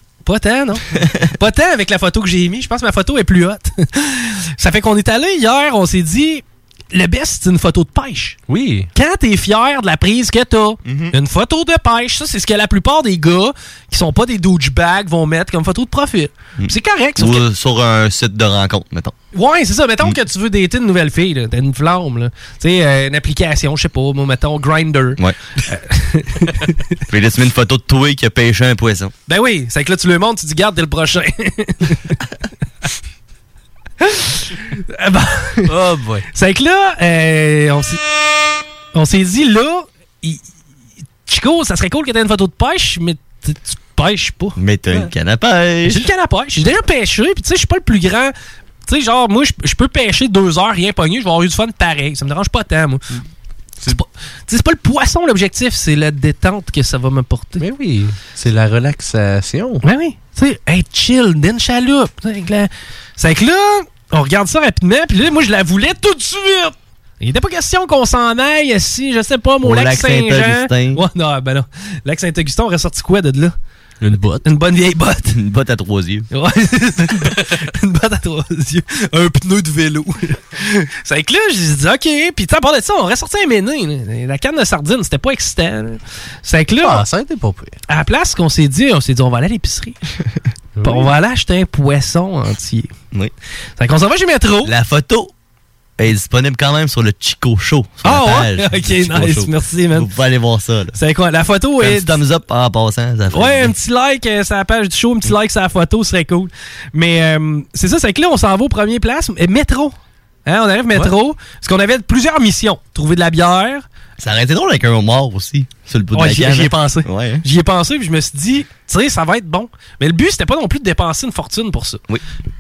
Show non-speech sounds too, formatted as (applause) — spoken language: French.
pas tant, non? pas tant (laughs) avec la photo que j'ai mis. Je pense que ma photo est plus haute. ça fait qu'on est allé hier, on s'est dit, le best, c'est une photo de pêche. Oui. Quand t'es fier de la prise que t'as, une photo de pêche, ça, c'est ce que la plupart des gars qui sont pas des douchebags vont mettre comme photo de profil. C'est correct, sauf Ou que- euh, sur un site de rencontre, mettons. Ouais, c'est ça. Mettons que tu veux dater une nouvelle fille, là. t'as une flamme, là. Tu sais, euh, une application, je sais pas, moi, mettons Grinder. Ouais. Euh. (laughs) Puis là, tu mets une photo de toi qui a pêché un poisson. Ben oui, c'est que là, tu le montres, tu dis, garde, t'es le prochain. (laughs) Eh ben, Oh boy. c'est que là, euh, on s'est- on s'est dit, là, il- Chico, ça serait cool que t'aies une photo de pêche, mais t- tu pêches pas. Mais t'as Ah. une canne à pêche. J'ai une canne à pêche. J'ai déjà pêché, puis tu sais, je suis pas le plus grand. Tu sais, genre, moi, je je peux pêcher deux heures, rien pogner, je vais avoir eu du fun pareil. Ça me dérange pas tant, moi. C'est pas, tu sais, c'est pas le poisson l'objectif, c'est la détente que ça va m'apporter. Mais oui. C'est la relaxation. Ben oui. Tu sais, hey, chill, d'une chaloupe. tu sais, avec la- C'est que là, on regarde ça rapidement, puis là, moi, je la voulais tout de suite. Il n'était pas question qu'on s'en aille si, je sais pas, mon Au lac, lac Saint-Jean. Saint-Augustin. Ouais, non, ben non. Lac Saint-Augustin, on ressorti quoi de là? Une botte. Une bonne vieille botte. Une botte à trois yeux. Ouais, une botte à trois yeux. Un pneu de vélo. C'est que là, j'ai dit, OK. Puis, tu sais, à part de ça, on ressortait un méné. là. La canne de sardines, c'était pas excitant. là. C'est que là. Ah, ça, pas pire. À la place qu'on s'est dit, on s'est dit, on va aller (laughs) à l'épicerie. Puis On va aller acheter un poisson entier. Oui. Fait qu'on s'en va chez Métro. La photo est disponible quand même sur le Chico Show. sur la Ah ouais? page du (laughs) Ok, Chico nice, Show. merci, man. Vous pouvez aller voir ça. là. C'est quoi? La photo Un est. petit thumbs up en passant. ça fait- Ouais, un petit like euh, sur la page du show, un petit like sur la photo serait cool. Mais euh, c'est ça, c'est que là, on s'en va au premier place. euh, métro. Hein, on arrive métro. Parce qu'on avait plusieurs missions. Trouver de la bière. Ça aurait été drôle avec un homard aussi, sur le bout Ouais, de la j'y- canne. j'y ai pensé. Ouais, hein. J'y ai pensé, puis je me suis dit, tu sais, ça va être bon. Mais le but, c'était pas non plus de dépenser une fortune pour ça. Oui.